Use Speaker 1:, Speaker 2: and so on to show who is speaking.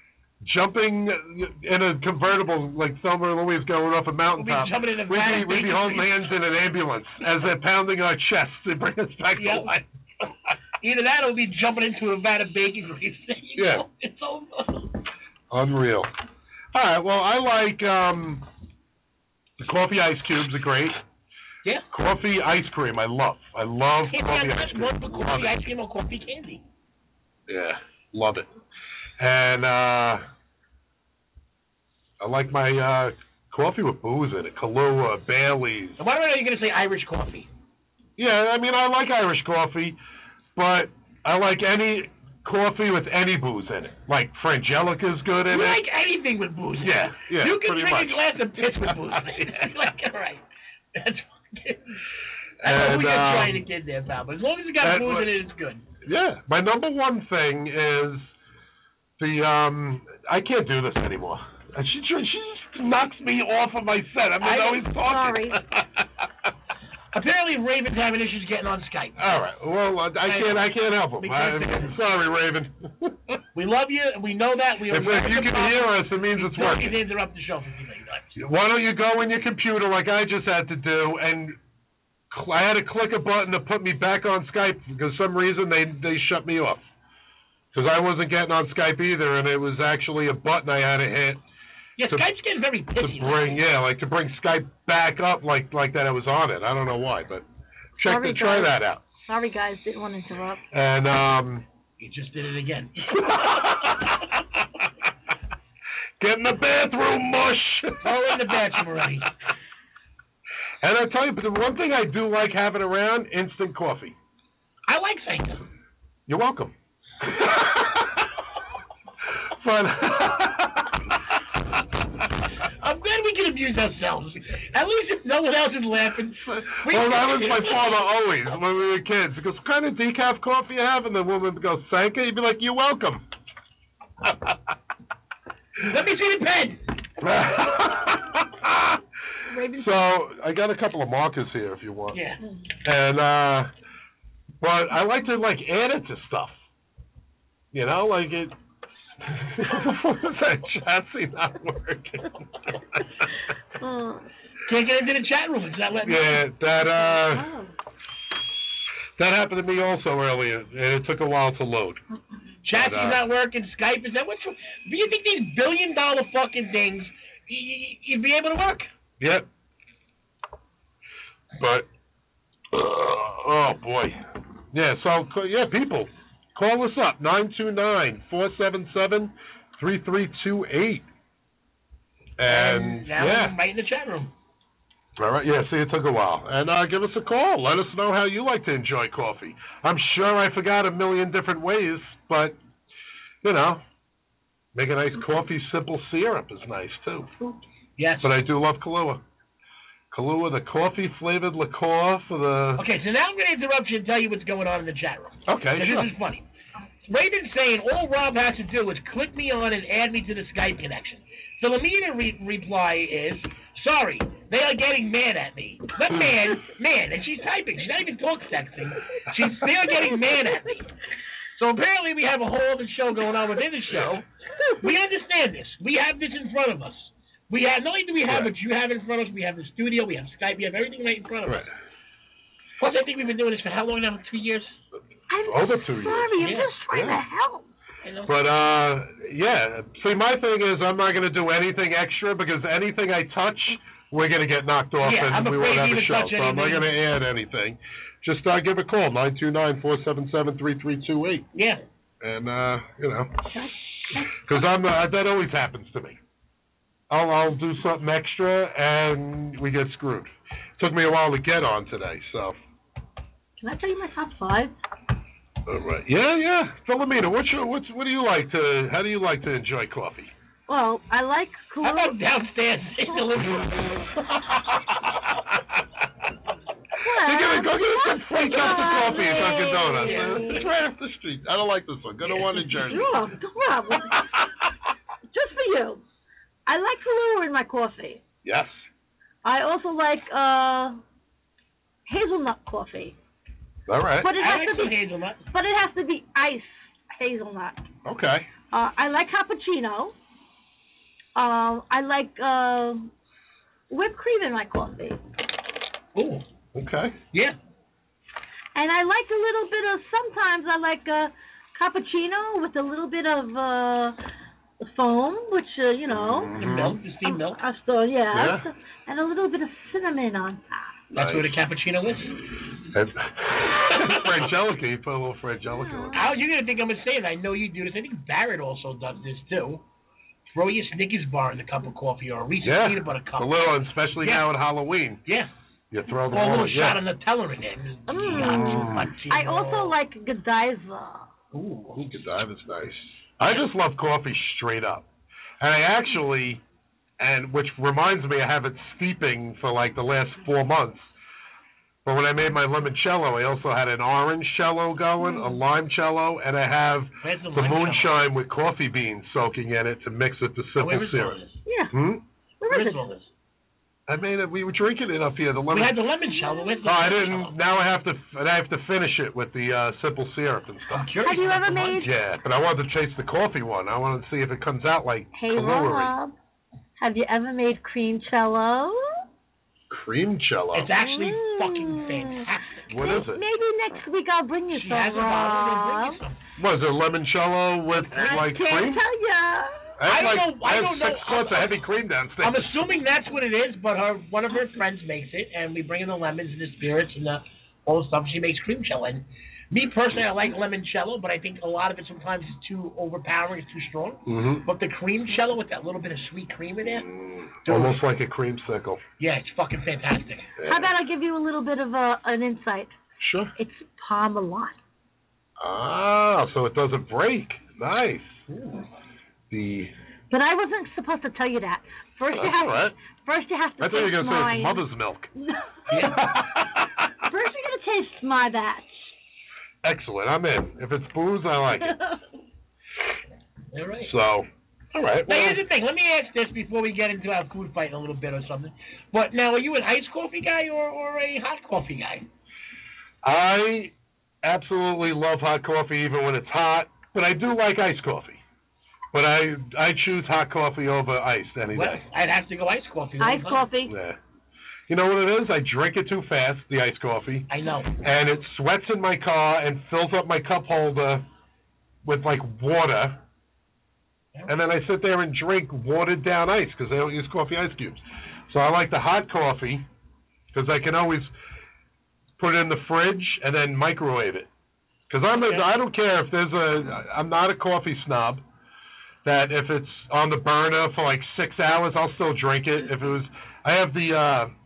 Speaker 1: jumping in a convertible like Thelma and Louise going off a mountaintop.
Speaker 2: jumping in a
Speaker 1: we'd
Speaker 2: van
Speaker 1: be,
Speaker 2: and
Speaker 1: we'd be
Speaker 2: Baker
Speaker 1: holding
Speaker 2: Street.
Speaker 1: hands in an ambulance as they're pounding our chests to bring us back
Speaker 2: Yep.
Speaker 1: to life.
Speaker 2: Either that or we'll be jumping into a vat of bacon grease. You
Speaker 1: Yeah.
Speaker 2: know, It's over.
Speaker 1: Unreal. All right. Well, I like um, the coffee ice cubes are great.
Speaker 2: Yeah.
Speaker 1: Coffee ice cream, I love. I love
Speaker 2: Can't
Speaker 1: coffee
Speaker 2: be
Speaker 1: ice
Speaker 2: much
Speaker 1: cream.
Speaker 2: more for
Speaker 1: Love
Speaker 2: coffee
Speaker 1: it.
Speaker 2: ice cream or coffee candy.
Speaker 1: Yeah, love it. And uh, I like my uh, coffee with booze in it. Kahlua, Bailey's.
Speaker 2: And why are you gonna say Irish coffee?
Speaker 1: Yeah, I mean, I like Irish coffee, but I like any coffee with any booze in it. Like Frangelica's good in
Speaker 2: You
Speaker 1: it.
Speaker 2: like anything with booze. in it.
Speaker 1: Yeah, yeah,
Speaker 2: You can
Speaker 1: pretty
Speaker 2: drink
Speaker 1: much.
Speaker 2: a glass of piss with booze. in it. It's like, all right, that's fucking. I know
Speaker 1: And,
Speaker 2: we got
Speaker 1: um,
Speaker 2: trying to get there, pal, but as long as you got
Speaker 1: that
Speaker 2: booze
Speaker 1: was-
Speaker 2: in it, it's good.
Speaker 1: Yeah, my number one thing is the um. I can't do this anymore. Uh, She tr- she just knocks me off of my set. I'm
Speaker 2: I-
Speaker 1: always talking.
Speaker 2: sorry. Apparently, Raven's having issues getting on Skype.
Speaker 1: All right. Well, I, I can't. I can't help him. I, am sorry, Raven.
Speaker 2: We love you, and we know that. We are
Speaker 1: If, if you can hear us, it means it's
Speaker 2: Don't
Speaker 1: working.
Speaker 2: you interrupt the show for too many times.
Speaker 1: Why don't you go in your computer like I just had to do and cl- I had to click a button to put me back on Skype because some reason they they shut me off because I wasn't getting on Skype either and it was actually a button I had to hit
Speaker 2: Yeah,
Speaker 1: To-
Speaker 2: Skype's getting very
Speaker 1: to
Speaker 2: pissy.
Speaker 1: bring yeah like to bring Skype back up like like that I was on it I don't know why but check
Speaker 3: Sorry,
Speaker 1: the, try
Speaker 3: guys.
Speaker 1: that out
Speaker 3: Sorry, guys, didn't want to interrupt.
Speaker 1: and um
Speaker 2: You just did it again.
Speaker 1: get in the bathroom mush
Speaker 2: Oh, in the bathroom already.
Speaker 1: and I tell you but the one thing I do like having around instant coffee
Speaker 2: I like Sanctum.
Speaker 1: You're welcome. Fun.
Speaker 2: I'm glad we can amuse ourselves. At least if no one else is laughing. we-
Speaker 1: well, that was my father always when we were kids. He goes, "What kind of decaf coffee you have?" And the woman would go, "Sanka." He'd be like, "You're welcome."
Speaker 2: Let me see the pen.
Speaker 1: so I got a couple of markers here if you want.
Speaker 2: Yeah.
Speaker 1: And uh but I like to like add it to stuff. You know, like it what is that chassis not working?
Speaker 2: Uh, Can't get into the chat room. It's not letting me.
Speaker 1: yeah, that uh That happened to me also earlier, and it took a while to load.
Speaker 2: Chat's
Speaker 1: But, uh,
Speaker 2: not working. Skype is not. What's? Do you think these billion dollar fucking things? y- y- You'd be able to work.
Speaker 1: Yep. But uh, oh boy, yeah. So c- yeah, people, call us up 929-477-3328. And
Speaker 2: now
Speaker 1: yeah,
Speaker 2: I'm right in the chat room.
Speaker 1: all right. Yeah, see, it took a while. And uh, give us a call. Let us know how you like to enjoy coffee. I'm sure I forgot a million different ways, but you know, make a nice coffee simple syrup is nice too.
Speaker 2: Yes.
Speaker 1: But I do love Kahlua. Kahlua, the coffee flavored liqueur for the.
Speaker 2: Okay, so now I'm going to interrupt you and tell you what's going on in the chat room.
Speaker 1: Uh,
Speaker 2: Because
Speaker 1: Okay, sure.
Speaker 2: This is funny. Raven's saying all Rob has to do is click me on and add me to the Skype connection. So the immediate re- reply is, sorry, they are getting mad at me.
Speaker 1: Hmm.
Speaker 2: But man, man, and she's typing. She's not even talk sexing. She's still getting mad at me. So apparently we have a whole other show going on within the show. We understand this. We have this in front of us. We have not only do we have what you have in front of us, we have the studio, we have Skype, we have everything right in front of us. Plus, I think we've been doing this for how long now? Two years.
Speaker 1: I'm Over two years. sorry, I'm
Speaker 2: Yeah.
Speaker 1: just trying to Yeah.
Speaker 2: help.
Speaker 1: But uh, yeah. See, my thing is, I'm not going to do anything extra because anything I touch, we're going to get knocked off
Speaker 2: Yeah,
Speaker 1: and
Speaker 2: I'm
Speaker 1: we
Speaker 2: afraid
Speaker 1: won't
Speaker 2: to
Speaker 1: have a
Speaker 2: even
Speaker 1: show.
Speaker 2: touch
Speaker 1: So I'm not
Speaker 2: anything.
Speaker 1: going to add anything. Just uh, give a call nine two nine four seven seven three three two eight.
Speaker 2: Yeah.
Speaker 1: And uh, you know, because I'm uh, that always happens to me. I'll I'll do something extra and we get screwed. Took me a while to get on today, so.
Speaker 3: Can I tell you my top five?
Speaker 1: All right. Yeah, yeah. Philomena, what's your what's what do you like to how do you like to enjoy coffee?
Speaker 3: Well, I like cool.
Speaker 2: How about downstairs in the living room?
Speaker 1: Hey, give me- go get us some free cups of coffee at Dunkin' Donuts. Uh, It's right off the street. I don't like this one. Go to one in Jersey.
Speaker 3: Rob, Rob, just for you. I like Kahlua in my coffee.
Speaker 1: Yes.
Speaker 3: I also like uh hazelnut coffee,
Speaker 1: All right.
Speaker 3: But it
Speaker 2: I
Speaker 3: has
Speaker 2: like
Speaker 3: to
Speaker 2: some
Speaker 3: be-
Speaker 2: hazelnut.
Speaker 3: but it has to be iced hazelnut.
Speaker 1: Okay.
Speaker 3: Uh, I like cappuccino. Um, I like uh, whipped cream in my coffee,
Speaker 2: Ooh.
Speaker 1: Okay.
Speaker 2: Yeah.
Speaker 3: and I like a little bit of. Sometimes I like a cappuccino with a little bit of uh, foam, which uh, you know,
Speaker 2: The milk, the steamed milk.
Speaker 3: I still yeah,
Speaker 2: Yeah.
Speaker 3: and a little bit of cinnamon on top.
Speaker 2: That's what a cappuccino is.
Speaker 1: And- Frangelica, you put a little Frangelica on.
Speaker 2: Al, you're gonna think I'm insane. I know you do this. I think Barrett also does this too. Throw your Snickers bar in a cup of coffee or a Reese's
Speaker 1: Yeah.
Speaker 2: peanut butter cup.
Speaker 1: A little, and especially
Speaker 2: Yeah.
Speaker 1: now at Halloween.
Speaker 2: Yeah.
Speaker 1: You throw the
Speaker 2: Or a little
Speaker 1: water-
Speaker 2: shot
Speaker 1: yeah.
Speaker 2: of Nutella in it.
Speaker 3: Mm.
Speaker 2: Oh.
Speaker 3: I also like Godiva.
Speaker 1: Ooh, Godiva's nice. I just love coffee straight up. And I actually, and which reminds me, I have it steeping for like the last four months. But when I made my limoncello, I also had an orange cello going, a lime cello, and I have
Speaker 2: Mm. Where's the
Speaker 1: the
Speaker 2: limoncello?
Speaker 1: moonshine with coffee beans soaking in it to mix with the
Speaker 2: Oh,
Speaker 1: simple
Speaker 2: where is all
Speaker 1: syrup.
Speaker 2: this?
Speaker 3: Yeah.
Speaker 1: Hmm?
Speaker 2: Where is all this?
Speaker 1: I made it. We were drinking it up here. The lemon.
Speaker 2: We had the lemon shower. Where's the
Speaker 1: Oh, I
Speaker 2: lemon
Speaker 1: didn't. Now I have to. And I have to finish it with the uh, simple syrup and stuff.
Speaker 3: Have you ever made
Speaker 1: Yeah, but I wanted to chase the coffee one. I wanted to see if it comes out like
Speaker 3: Hey
Speaker 1: Kaluri.
Speaker 3: Rob, have you ever made cream cello?
Speaker 1: cream cello.
Speaker 2: It's actually fucking fantastic.
Speaker 1: What is it?
Speaker 3: Maybe next week I'll bring you
Speaker 2: She
Speaker 3: some.
Speaker 2: has a bottle.
Speaker 3: Rob.
Speaker 2: We'll bring you some.
Speaker 1: Was it lemon cello with like
Speaker 3: I can't
Speaker 1: cream?
Speaker 3: tell ya.
Speaker 1: I have
Speaker 2: I
Speaker 1: like
Speaker 2: don't know- I
Speaker 1: have
Speaker 2: don't
Speaker 1: six
Speaker 2: know.
Speaker 1: quarts of
Speaker 2: I'm-
Speaker 1: heavy cream downstairs.
Speaker 2: I'm assuming that's what it is, but her one of her friends makes it, and we bring in the lemons and the spirits and the whole stuff. She makes cream cello. And me personally, I like limoncello, but I think a lot of it sometimes is too overpowering, it's too strong.
Speaker 1: Mhm.
Speaker 2: But the cream cello with that little bit of sweet cream in there,
Speaker 1: Almost like a creamsicle.
Speaker 2: yeah, it's fucking fantastic.
Speaker 3: How about I give you a little bit of uh, an insight?
Speaker 1: Sure.
Speaker 3: It's Parmalat.
Speaker 1: Ah, so it doesn't break. Nice. The
Speaker 3: But I wasn't supposed to tell you that. First you
Speaker 1: That's
Speaker 3: have
Speaker 1: all right.
Speaker 3: first you have to
Speaker 1: I thought you were
Speaker 3: taste
Speaker 1: gonna say
Speaker 3: mine.
Speaker 1: it's mother's milk.
Speaker 3: first you're gonna taste my batch.
Speaker 1: Excellent. I'm in. If it's booze, I like it.
Speaker 2: All right.
Speaker 1: So, all right.
Speaker 2: Now
Speaker 1: well-
Speaker 2: here's the thing. Let me ask this before we get into our food fight in a little bit or something. But now, are you an iced coffee guy or or a hot coffee guy?
Speaker 1: I absolutely love hot coffee even when it's hot, but I do like iced coffee. But I I choose hot coffee over iced any
Speaker 2: Well,
Speaker 1: day.
Speaker 2: I'd have to go iced coffee.
Speaker 3: Iced coffee.
Speaker 1: Yeah. You know what it is? I drink it too fast, the iced coffee.
Speaker 2: I know.
Speaker 1: And it sweats in my car and fills up my cup holder with like water. And then I sit there and drink watered down ice because I don't use coffee ice cubes. So I like the hot coffee because I can always put it in the fridge and then microwave it. Because I'm a, I don't care if there's a I'm not a coffee snob. That if it's on the burner for like six hours, I'll still drink it. If it was, I have the uh,